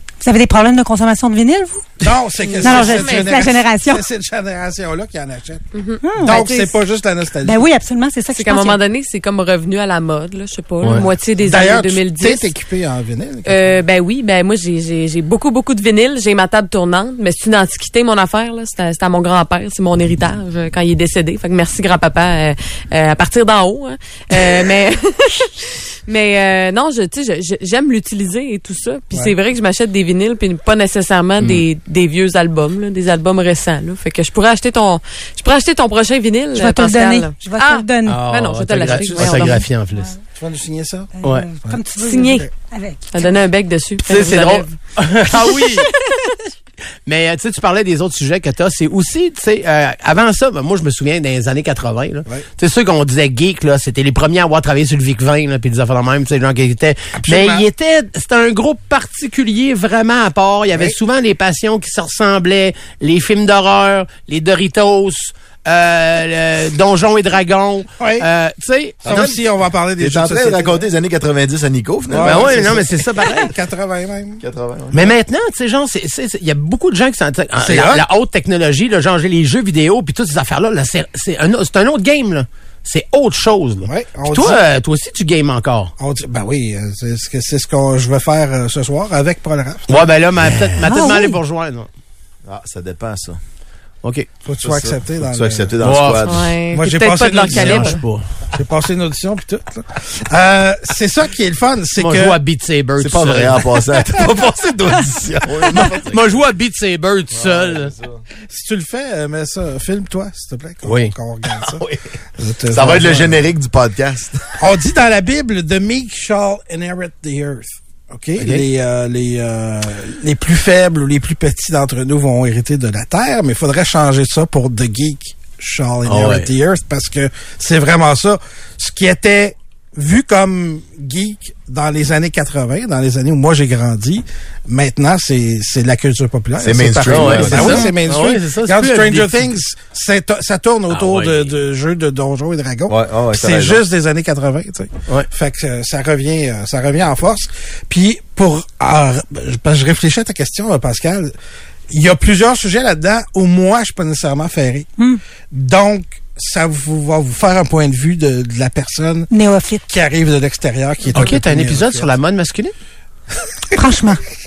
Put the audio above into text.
Vous avez des problèmes de consommation de vinyle, vous? Non, c'est que Non, non, c'est je- cette c'est la génération. C'est cette génération-là qui en achète. ben, Donc, tu sais, c'est pas juste la nostalgie. Ben oui, absolument, c'est ça que C'est je qu'à un pense. moment donné, c'est comme revenu à la mode, là, je sais pas, la Ouais. moitié des années D'ailleurs, tu 2010. t'es équipé en vinyle. Euh, ben oui, ben moi j'ai- j'ai j'ai beaucoup beaucoup de vinyles, j'ai ma table tournante, mais c'est une antiquité mon affaire là, c'est à, c'est à mon grand-père, c'est mon héritage euh, quand il est décédé. Fait que merci grand-papa euh, euh, à partir d'en haut. hein. Euh, mais mais euh, non, je tu sais je- je- j'aime l'utiliser et tout ça. Puis c'est vrai que je m'achète des vinyles puis pas Hmm. nécessairement des, des vieux albums, là, des albums récents là. Fait que je pourrais acheter ton je pourrais acheter ton prochain vinyle. Je vais te le Pascal. donner. Je vais te Ah! le donner. Ben non, je vais te autographi- l'acheter, voyons autographié en plus. Tu vas nous signer ça? Ouais. Euh, Comme tu veux. Signé. Avec. Je vais donner un bec dessus. Tu sais, c'est drôle. ah oui! Mais euh, tu sais, tu parlais des autres sujets que tu as. C'est aussi, tu sais, euh, avant ça, ben, moi, je me souviens des années 80. là. Tu sais, ceux qu'on disait geek, là, c'était les premiers à avoir travaillé sur le VIC-20, là, puis des affaires de même, tu sais, les gens qui étaient... Absolument. Mais il était... C'était un groupe particulier, vraiment à part. Il y avait Oui. souvent les passions qui se ressemblaient, les films d'horreur, les Doritos, euh, le Donjons et Dragons. Oui. Euh, tu sais... Ça va, si on va parler des T'es jeux en de train de société. raconter les années 90 à Nico, finalement. Ben oui, c'est non, ça. mais c'est ça, pareil. 80 même. 80, ouais. Mais maintenant, tu sais, genre, c'est- c'est- c'est- il y a beaucoup de gens qui sont en- C'est la, hot. la haute technologie, là, genre j'ai les jeux vidéo, puis toutes ces affaires-là, là, c'est c'est un, au- c'est un autre game, là. C'est autre chose, là. Ouais, on Puis toi, dit- euh, toi aussi, tu games encore. On dit, ben oui, euh, c'est ce que, c'est ce que je vais faire euh, ce soir avec Paul Raff. Ouais, ben là, ma tête m'a Ah tête m'a oui. allé pour joindre. Ah, ça dépend, ça. OK. Faut que tu sois Ça, ça. accepté Faut que dans tu le- sois accepté dans le Ouais. squad. Ouais. Moi, Puis j'ai peut-être passé pas de leur une audition. calibre. Je sais pas. J'ai passé une audition puis tout. là. Euh, c'est ça qui est le fun, c'est Moi, que je joue à Beat Saber C'est tout pas seul. vrai, en passant. T'as pas passé d'audition. Moi, je joue à Beat Saber tout seul. si tu le fais, euh, mets ça, filme-toi, s'il te plaît, qu'on Oui. qu'on regarde ça. Ça va être le générique du podcast. On dit dans la Bible, The meek shall inherit the earth. OK? Les, euh, les, euh, les plus faibles ou les plus petits d'entre nous vont hériter de la terre, mais il faudrait changer ça pour The geek shall inherit Ah ouais. the earth parce que c'est vraiment ça. Ce qui était vu comme geek dans les années 80, dans les années où moi j'ai grandi, maintenant c'est c'est de la culture populaire. C'est mainstream, parfait. ouais, Ben c'est oui, ça. c'est mainstream. Ah ouais, c'est ça, c'est Regarde plus Stranger un défi. Things, c'est- ça tourne autour Ah de, ouais. ah de jeux de donjons et dragons. Ouais, ouais, ouais, Puis t'as c'est raison. juste juste des années 80, tu sais. Ouais. Fait que euh, ça revient, euh, ça revient en force. Puis pour, ah, je- parce que je réfléchis à ta question, euh, Pascal. Il y a plusieurs sujets là-dedans où moi je suis pas nécessairement ferré. Donc ça vous, va vous faire un point de vue de, de la personne Néophyte. qui arrive de l'extérieur, qui est. OK, peu t'as un plus épisode néophyte. sur la mode masculine? Franchement.